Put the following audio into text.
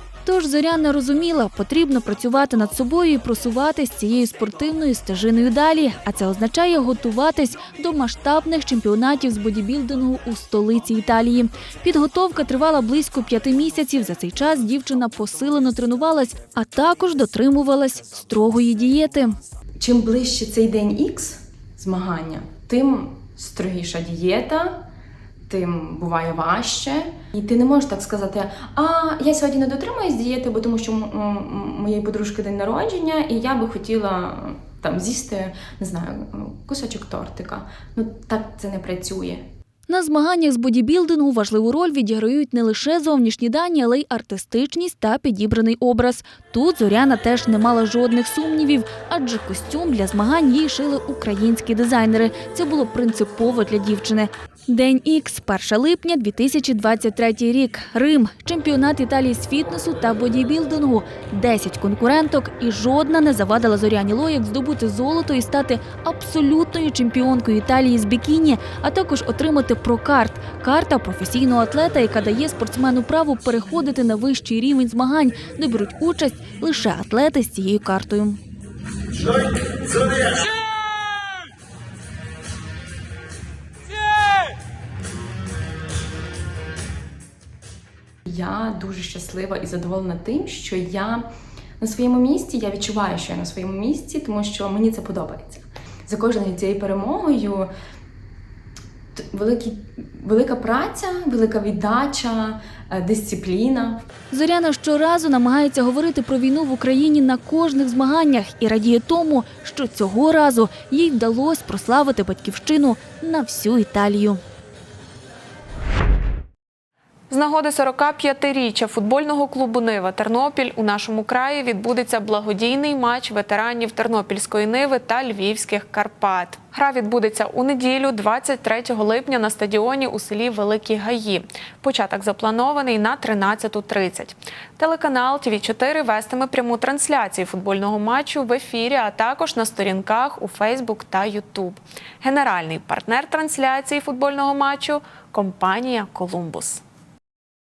Тож Зоряна розуміла, потрібно працювати над собою і просуватись цією спортивною стежиною далі. А це означає готуватись до масштабних чемпіонатів з бодібілдингу у столиці Італії. Підготовка тривала близько п'яти місяців. За цей час дівчина посилено тренувалась, а також дотримувалась строгої дієти. Чим ближче цей день Х змагання, тим строгіша дієта, тим буває важче. І ти не можеш так сказати: а я сьогодні не дотримуюсь дієти, бо тому що моєї подружки день народження, і я би хотіла там з'їсти, не знаю, кусочок тортика. Ну так це не працює. На змаганнях з бодібілдингу важливу роль відіграють не лише зовнішні дані, але й артистичність та підібраний образ. Тут Зоряна теж не мала жодних сумнівів, адже костюм для змагань їй шили українські дизайнери. Це було принципово для дівчини. День Х, 1 липня 2023 рік. Рим, чемпіонат Італії з фітнесу та бодібілдингу. 10 конкуренток і жодна не завадила Зоряні Лоєк здобути золото і стати абсолютною чемпіонкою Італії з бікіні, а також отримати прокарт карта професійного атлета, яка дає спортсмену право переходити на вищий рівень змагань, де беруть участь лише атлети з цією картою. Я дуже щаслива і задоволена тим, що я на своєму місці. Я відчуваю, що я на своєму місці, тому що мені це подобається. За кожною цією перемогою великий, велика праця, велика віддача, е, дисципліна. Зоряна щоразу намагається говорити про війну в Україні на кожних змаганнях і радіє тому, що цього разу їй вдалося прославити батьківщину на всю Італію. З нагоди 45-річчя футбольного клубу Нива Тернопіль у нашому краї відбудеться благодійний матч ветеранів Тернопільської Ниви та Львівських Карпат. Гра відбудеться у неділю, 23 липня, на стадіоні у селі Великі Гаї. Початок запланований на 13.30. Телеканал ТВ 4 вестиме пряму трансляцію футбольного матчу в ефірі, а також на сторінках у Фейсбук та Ютуб. Генеральний партнер трансляції футбольного матчу компанія Колумбус.